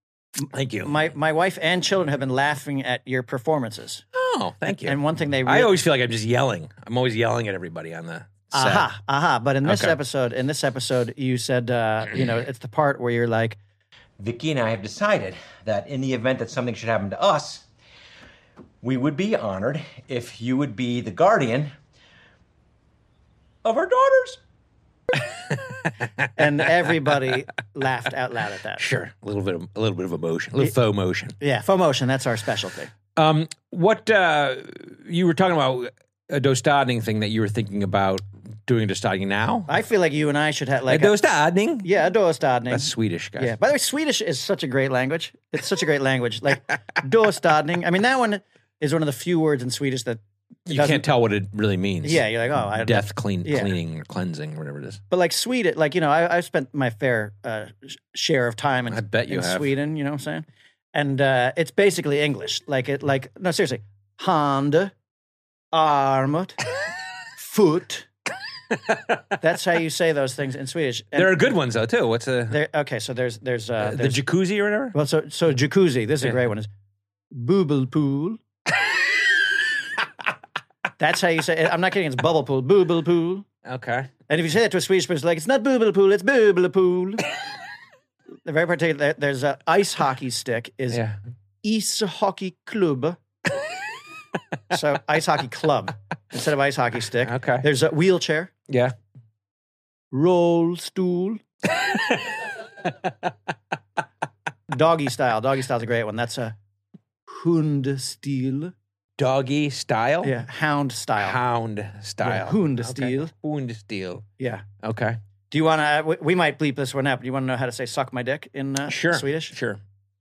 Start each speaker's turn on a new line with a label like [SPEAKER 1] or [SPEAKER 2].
[SPEAKER 1] mm. thank you.
[SPEAKER 2] My my wife and children have been laughing at your performances.
[SPEAKER 1] oh, thank you.
[SPEAKER 2] And one thing they really,
[SPEAKER 1] I always feel like I'm just yelling. I'm always yelling at everybody on the set.
[SPEAKER 2] aha aha. But in this
[SPEAKER 1] Okay.
[SPEAKER 2] episode, in this episode, you said uh, you know it's the part where you're like,
[SPEAKER 3] Vicky and I have decided that in the event that something should happen to us, we would be honored if you would be the guardian of our daughters.
[SPEAKER 2] and everybody laughed out loud at that.
[SPEAKER 1] Sure, a little bit, of, a little bit of emotion, a little faux motion.
[SPEAKER 2] Yeah, faux motion. That's our specialty.
[SPEAKER 1] Um, what uh, you were talking about a Dostadning thing that you were thinking about doing Dostadning now?
[SPEAKER 2] I feel like you and I should have
[SPEAKER 1] A
[SPEAKER 2] like a,
[SPEAKER 1] Dostadning?
[SPEAKER 2] yeah, a
[SPEAKER 1] That's
[SPEAKER 2] dostadning.
[SPEAKER 1] Swedish, guys.
[SPEAKER 2] Yeah. By the way, Swedish is such a great language. It's such a great language. Like dostadning. I mean, that one is one of the few words in Swedish that
[SPEAKER 1] you
[SPEAKER 2] doesn't-
[SPEAKER 1] can't tell what it really means.
[SPEAKER 2] yeah, you're like oh I don't know.
[SPEAKER 1] death, clean,
[SPEAKER 2] Yeah.
[SPEAKER 1] cleaning, or cleansing, or whatever it is.
[SPEAKER 2] But like Sweden, like you know, I, I've spent my fair uh, sh- share of time in,
[SPEAKER 1] I bet you
[SPEAKER 2] in
[SPEAKER 1] have.
[SPEAKER 2] Sweden. You know what I'm saying? And uh, it's basically English. Like it, like no, seriously, hand, arm, foot. That's how you say those things in Swedish. And
[SPEAKER 1] there are good ones though too. What's a
[SPEAKER 2] there- okay, so there's there's uh,
[SPEAKER 1] the
[SPEAKER 2] there's
[SPEAKER 1] jacuzzi or whatever?
[SPEAKER 2] well, so so jacuzzi. This is
[SPEAKER 1] Yeah.
[SPEAKER 2] a great one. Is booble pool. That's how you say. It. I'm not kidding. It's bubble pool. Booble pool.
[SPEAKER 1] Okay.
[SPEAKER 2] And if you say that to a Swedish person, like it's not booble pool, it's booble pool. the very particular. there- There's a ice hockey stick is
[SPEAKER 1] Yeah.
[SPEAKER 2] ice hockey club. so ice hockey club instead of ice hockey stick.
[SPEAKER 1] Okay.
[SPEAKER 2] There's a wheelchair,
[SPEAKER 1] Yeah.
[SPEAKER 2] roll stool, doggy style. Doggy style's a great one. That's a hundstil.
[SPEAKER 1] Doggy style.
[SPEAKER 2] Yeah, hound style.
[SPEAKER 1] Oh. Hound style.
[SPEAKER 2] Yeah, Hund style.
[SPEAKER 1] Okay. Hund style.
[SPEAKER 2] Yeah.
[SPEAKER 1] Okay.
[SPEAKER 2] Do you want to? We, we might bleep this one out. But you want to know how to say "suck my dick" in uh,
[SPEAKER 1] Sure.
[SPEAKER 2] Swedish?
[SPEAKER 1] Sure.